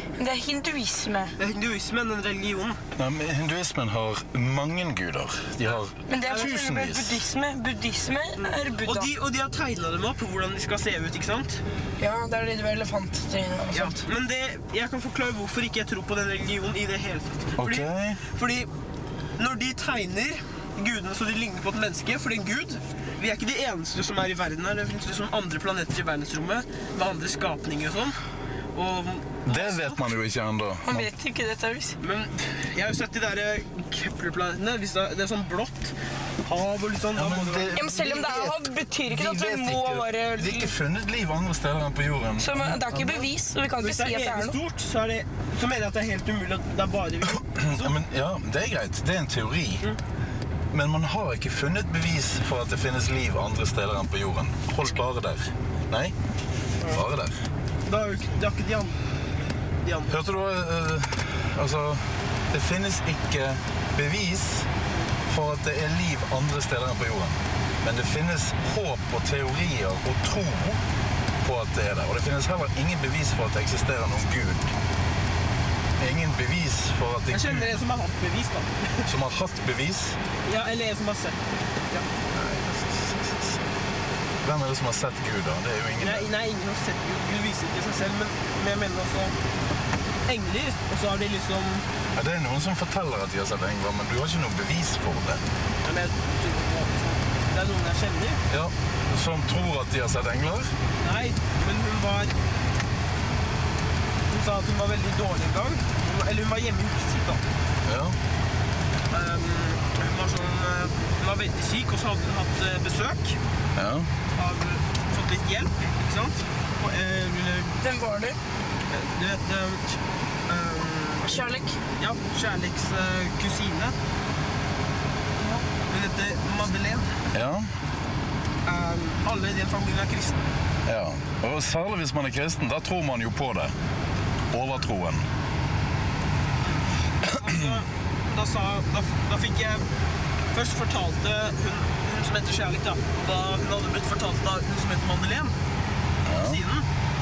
Men det er hinduisme. Det er hinduismen, den religionen. Nei, men Hinduismen har mange guder. De har Men det er forskjellig med tusenvis. buddhisme. Buddhisme er Og Buddha. de, og de har tegna dem opp, hvordan de skal se ut, ikke sant? Ja, det er det med elefanttegnet og Ja. sånt. Men det, jeg kan forklare hvorfor ikke jeg tror på den religionen i det hele tatt. Fordi, Ok. fordi når de tegner gudene så de ligner på et menneske, fordi en gud Vi er ikke de eneste som er i verden her. Det finnes liksom andre planeter i verdensrommet med andre skapninger og sånn. Og, Det vet man jo ikke ennå. Man vet ikke det, Darius. men jeg har jo sett de der eh, Kepler-planetene. hvis Det er- det er sånn blått hav og litt sånn. da må det være- Ja, men selv om det er hav, betyr ikke det at det må være Det er ikke funnet liv andre steder enn på jorden. Så men, Det er ikke bevis, så vi kan ikke Hvis si det at det er er noe. stort, så, er det, så mener jeg at det er helt umulig at det er bare vi. Ja, men, ja, det er greit. Det er en teori. Mm. Men man har ikke funnet bevis for at det finnes liv andre steder enn på jorden. Hold bare der. Nei, bare der. Da er jo ikke, det er ikke de andre. De andre. Hørte du eh, Altså, det finnes ikke bevis for at det er liv andre steder enn på jorden. Men det finnes håp og teorier og tro på at det er det. Og det finnes heller ingen bevis for at det eksisterer noen gud. Ingen bevis for at det Jeg er kjenner en som har hatt bevis, da. Gud som har hatt bevis. Ja, eller en som har sett. Hvem er det som har sett Gud, da? Det er jo Nei, ingen. nei ingen har sett Gud. Gud viser ikke seg selv, men, men jeg mener også engler. Og så har de liksom Ja, det er noen som forteller at de har sett engler, men du har ikke noe bevis for det. ja, men jeg tror ikke på det. Det er noen jeg kjenner. Ja, Som tror at de har sett engler? Nei, men hun var Hun sa at hun var veldig dårlig en gang. Hun- Eller hun var hjemme i huset sitt, da. Ja. Um, hun var sånn eh, Hun var veldig syk, og så hadde hun hatt eh, besøk. ja. Har fått litt hjelp, ikke sant? Og, eh, ville- Hvem var det? du vet eh, eh, Kjærlek. Ja, kjærlighets eh, kusine. Hun heter Madeleine. ja. Um, alle i den familien er kristne. Ja, og Særlig hvis man er kristen. Da tror man jo på det. Overtroen. Altså, da, sa, da, f- da fikk jeg Først fortalte hun, hun som heter Kjærlighet, da, da hun hadde blitt fortalt av hun som heter Madeleine. Kusinen.